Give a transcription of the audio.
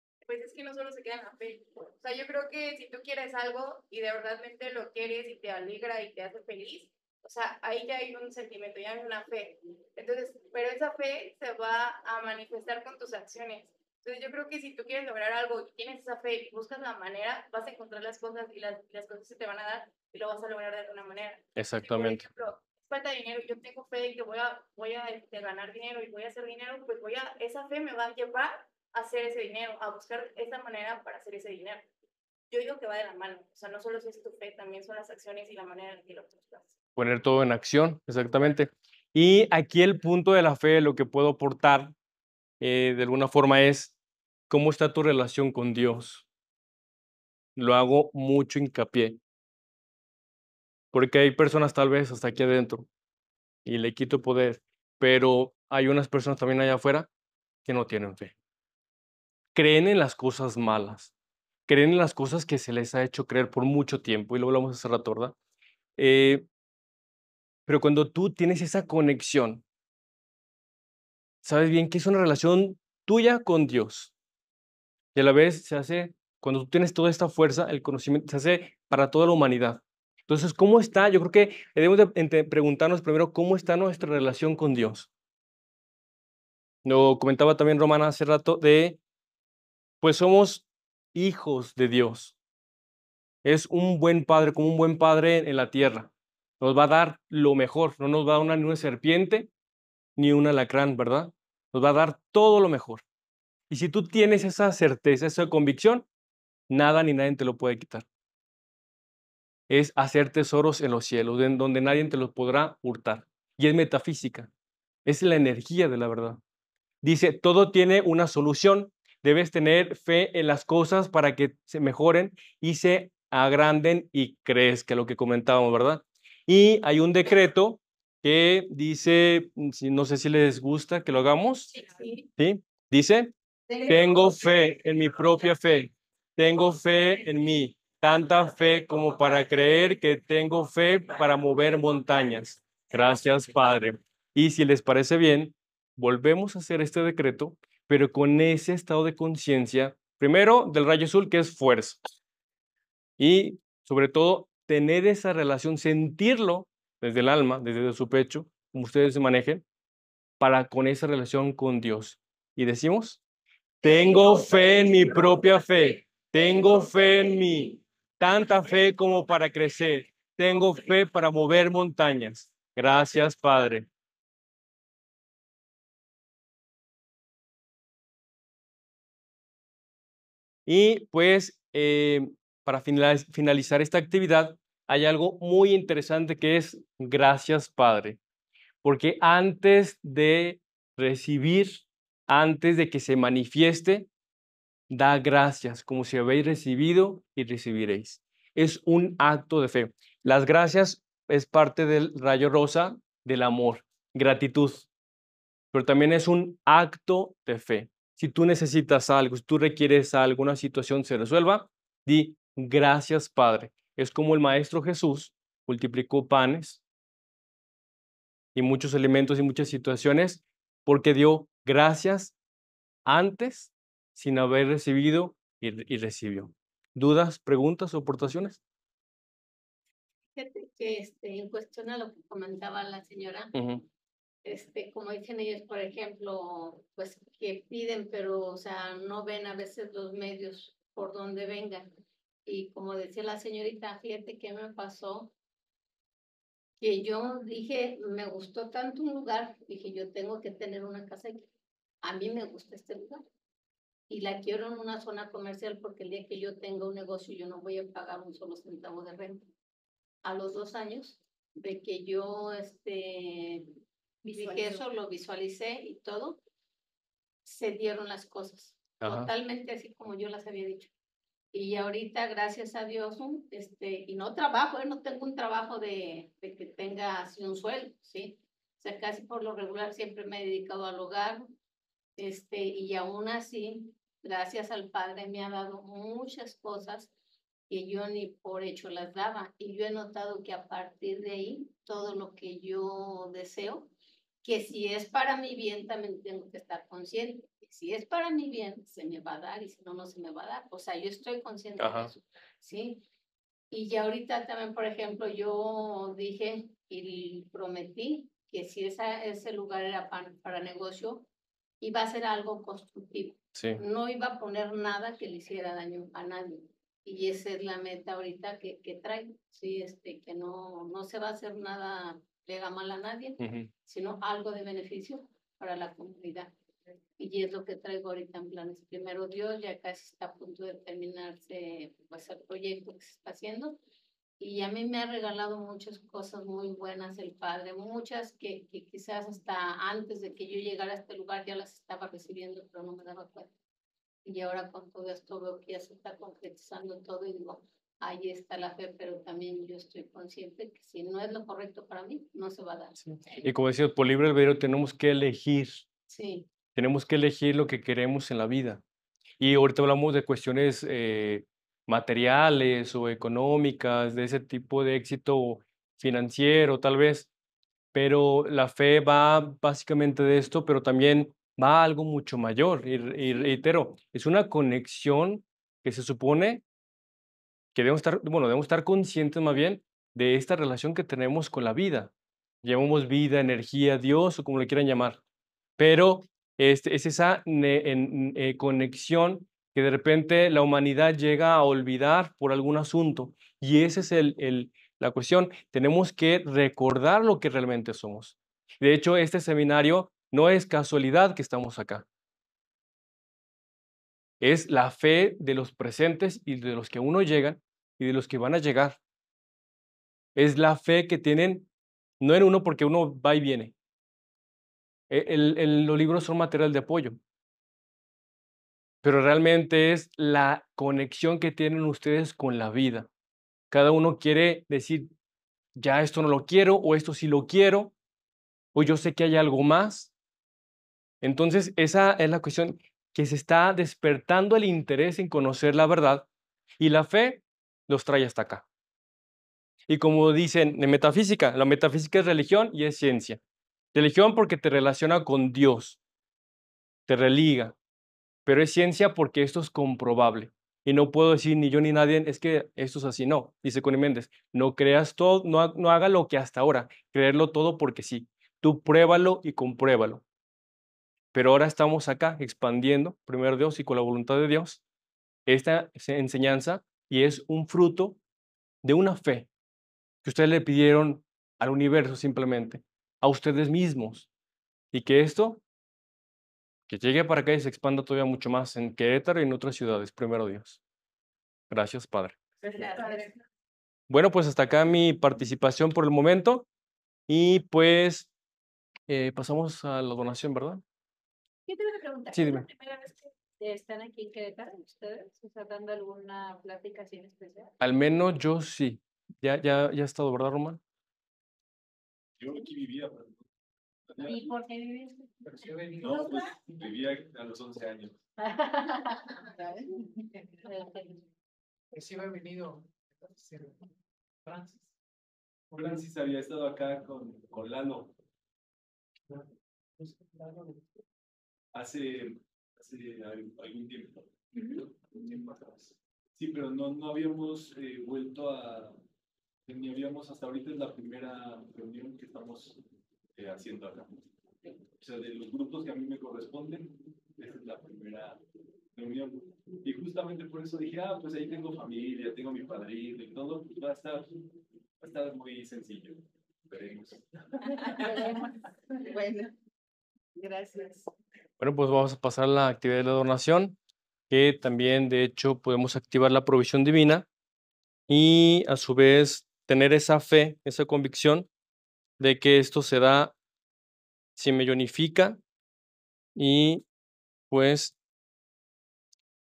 pues es que no solo se queda en la fe. O sea, yo creo que si tú quieres algo y de verdad lo quieres y te alegra y te hace feliz, o sea, ahí ya hay un sentimiento, ya hay una fe. Entonces, pero esa fe se va a manifestar con tus acciones. Entonces yo creo que si tú quieres lograr algo y tienes esa fe y buscas la manera, vas a encontrar las cosas y las, las cosas se te van a dar y lo vas a lograr de alguna manera. Exactamente. Si, por ejemplo, falta dinero, yo tengo fe en que voy a, voy a este, ganar dinero y voy a hacer dinero, pues voy a, esa fe me va a llevar hacer ese dinero, a buscar esa manera para hacer ese dinero. Yo digo que va de la mano, o sea, no solo es tu fe, también son las acciones y la manera en que lo buscas. Poner todo en acción, exactamente. Y aquí el punto de la fe, lo que puedo aportar eh, de alguna forma es cómo está tu relación con Dios. Lo hago mucho hincapié. Porque hay personas tal vez hasta aquí adentro y le quito poder, pero hay unas personas también allá afuera que no tienen fe. Creen en las cosas malas, creen en las cosas que se les ha hecho creer por mucho tiempo, y lo hablamos hace rato, ¿verdad? Eh, pero cuando tú tienes esa conexión sabes bien que es una relación tuya con Dios. Y a la vez se hace, cuando tú tienes toda esta fuerza, el conocimiento se hace para toda la humanidad. Entonces, ¿cómo está? Yo creo que debemos de preguntarnos primero cómo está nuestra relación con Dios. Lo comentaba también Romana hace rato de, pues somos hijos de Dios. Es un buen padre, como un buen padre en la tierra. Nos va a dar lo mejor, no nos va a dar una, ni una serpiente ni un alacrán, ¿verdad? Nos va a dar todo lo mejor. Y si tú tienes esa certeza, esa convicción, nada ni nadie te lo puede quitar. Es hacer tesoros en los cielos, en donde nadie te los podrá hurtar. Y es metafísica. Es la energía de la verdad. Dice, todo tiene una solución. Debes tener fe en las cosas para que se mejoren y se agranden y crezcan, lo que comentábamos, ¿verdad? Y hay un decreto que dice, no sé si les gusta que lo hagamos. ¿Sí? Dice, tengo fe en mi propia fe. Tengo fe en mí. Tanta fe como para creer que tengo fe para mover montañas. Gracias, Padre. Y si les parece bien, volvemos a hacer este decreto, pero con ese estado de conciencia, primero del rayo azul, que es fuerza. Y sobre todo, tener esa relación, sentirlo desde el alma, desde su pecho, como ustedes se manejen, para con esa relación con Dios. Y decimos, tengo fe en mi propia fe, tengo fe en mí, tanta fe como para crecer, tengo fe para mover montañas. Gracias, Padre. Y pues eh, para finaliz- finalizar esta actividad, hay algo muy interesante que es gracias Padre. Porque antes de recibir, antes de que se manifieste, da gracias, como si habéis recibido y recibiréis. Es un acto de fe. Las gracias es parte del rayo rosa del amor, gratitud, pero también es un acto de fe. Si tú necesitas algo, si tú requieres algo, una situación se resuelva, di gracias Padre. Es como el Maestro Jesús multiplicó panes y muchos elementos y muchas situaciones porque dio gracias antes sin haber recibido y, re- y recibió. ¿Dudas, preguntas o aportaciones? Fíjate que este, en cuestión a lo que comentaba la señora, Ujú, este, como dicen ellos, por ejemplo, pues que piden, pero, o sea, no ven a veces los medios por donde vengan. Y como decía la señorita, fíjate que me pasó que yo dije, me gustó tanto un lugar, dije, yo tengo que tener una casa aquí. A mí me gusta este lugar. Y la quiero en una zona comercial porque el día que yo tenga un negocio, yo no voy a pagar un solo centavo de renta. A los dos años de que yo, este, dije Visualizó. eso, lo visualicé y todo, se dieron las cosas. Ajá. Totalmente así como yo las había dicho. Y ahorita, gracias a Dios, este, y no trabajo, ¿eh? no tengo un trabajo de, de que tenga así un sueldo, ¿sí? O sea, casi por lo regular siempre me he dedicado al hogar, este, y aún así, gracias al Padre me ha dado muchas cosas que yo ni por hecho las daba. Y yo he notado que a partir de ahí, todo lo que yo deseo, que si es para mi bien, también tengo que estar consciente. que Si es para mi bien, se me va a dar y si no, no se me va a dar. O sea, yo estoy consciente Ajá. de eso, ¿sí? Y ya ahorita también, por ejemplo, yo dije y prometí que si esa, ese lugar era para, para negocio, iba a ser algo constructivo. Sí. No iba a poner nada que le hiciera daño a nadie. Y esa es la meta ahorita que, que traigo, ¿sí? Este, que no, no se va a hacer nada que haga mal a nadie, ujú. sino algo de beneficio para la comunidad. Y es lo que traigo ahorita en planes. Primero Dios, ya casi está a punto de terminarse pues, el proyecto que se está haciendo. Y a mí me ha regalado muchas cosas muy buenas el Padre, muchas que, que quizás hasta antes de que yo llegara a este lugar ya las estaba recibiendo, pero no me daba cuenta. Y ahora con todo esto veo que ya se está concretizando todo y digo, ahí está la fe, pero también yo estoy consciente que si no es lo correcto para mí, no se va a dar. Sí. Y como decía, por libre albedrío tenemos que elegir, Sí, tenemos que elegir lo que queremos en la vida. Y ahorita hablamos de cuestiones eh, materiales o económicas, de ese tipo de éxito financiero tal vez, pero la fe va básicamente de esto, pero también va a algo mucho mayor. Y, y reitero, es una conexión que se supone que debemos estar, bueno, debemos estar conscientes más bien de esta relación que tenemos con la vida. Llamamos vida, energía, Dios o como le quieran llamar. Pero este, es esa eh, conexión que de repente la humanidad llega a olvidar por algún asunto. Y esa es el- la cuestión. Tenemos que recordar lo que realmente somos. De hecho, este seminario no es casualidad que estamos acá. Es la fe de los presentes y de los que aún no llegan y de los que van a llegar. Es la fe que tienen, no en uno porque uno va y viene. E- los libros son material de apoyo, pero realmente es la conexión que tienen ustedes con la vida. Cada uno quiere decir, ya esto no lo quiero, o esto sí lo quiero, o yo sé que hay algo más. Entonces, esa es la cuestión que se está despertando el interés en conocer la verdad y la fe los trae hasta acá. Y como dicen en metafísica, la metafísica es religión y es ciencia. Religión porque te relaciona con Dios, te religa, pero es ciencia porque esto es comprobable. Y no puedo decir ni yo ni nadie, es que esto es así. No, dice Connie Méndez, no creas todo, no, no haga lo que hasta ahora, creerlo todo porque sí. Tú pruébalo y compruébalo. Pero ahora estamos acá expandiendo, primero Dios y con la voluntad de Dios, esta se- enseñanza y es un fruto de una fe que ustedes le pidieron al universo simplemente, a ustedes mismos. Y que esto Que llegue para acá y se expanda todavía mucho más en Querétaro y en otras ciudades, primero Dios. Gracias, Padre. Gracias. Bueno, pues hasta acá mi participación por el momento. Y pues eh, pasamos a la donación, ¿verdad? Yo tengo una pregunta. Sí, ¿Es dime. la primera vez que están aquí en Querétaro ustedes? ¿Están dando alguna plática así en especial? Al menos yo sí. Ya, ya, ya ha estado, ¿verdad, Román? Yo aquí vivía, pero no- ¿Y por qué viviste? no, pues vivía a los 11 años. Pues sí, he venido. Francis. Francis había estado acá con, con Lalo hace, hace al- algún tiempo. un tiempo atrás. Sí, pero no, no habíamos eh, vuelto a, ni habíamos, hasta ahorita es la primera reunión que estamos eh, haciendo acá. O sea, de los grupos que a mí me corresponden, esta es la primera reunión. Y justamente por eso dije, ah, pues ahí tengo familia, tengo mi padrino y todo, pues va a estar, va a estar muy sencillo. Veremos. Bueno, gracias. Bueno, pues vamos a pasar a la actividad de la donación, que también, de hecho, podemos activar la provisión divina y a su vez tener esa fe, esa convicción de que esto se da si me unifica y pues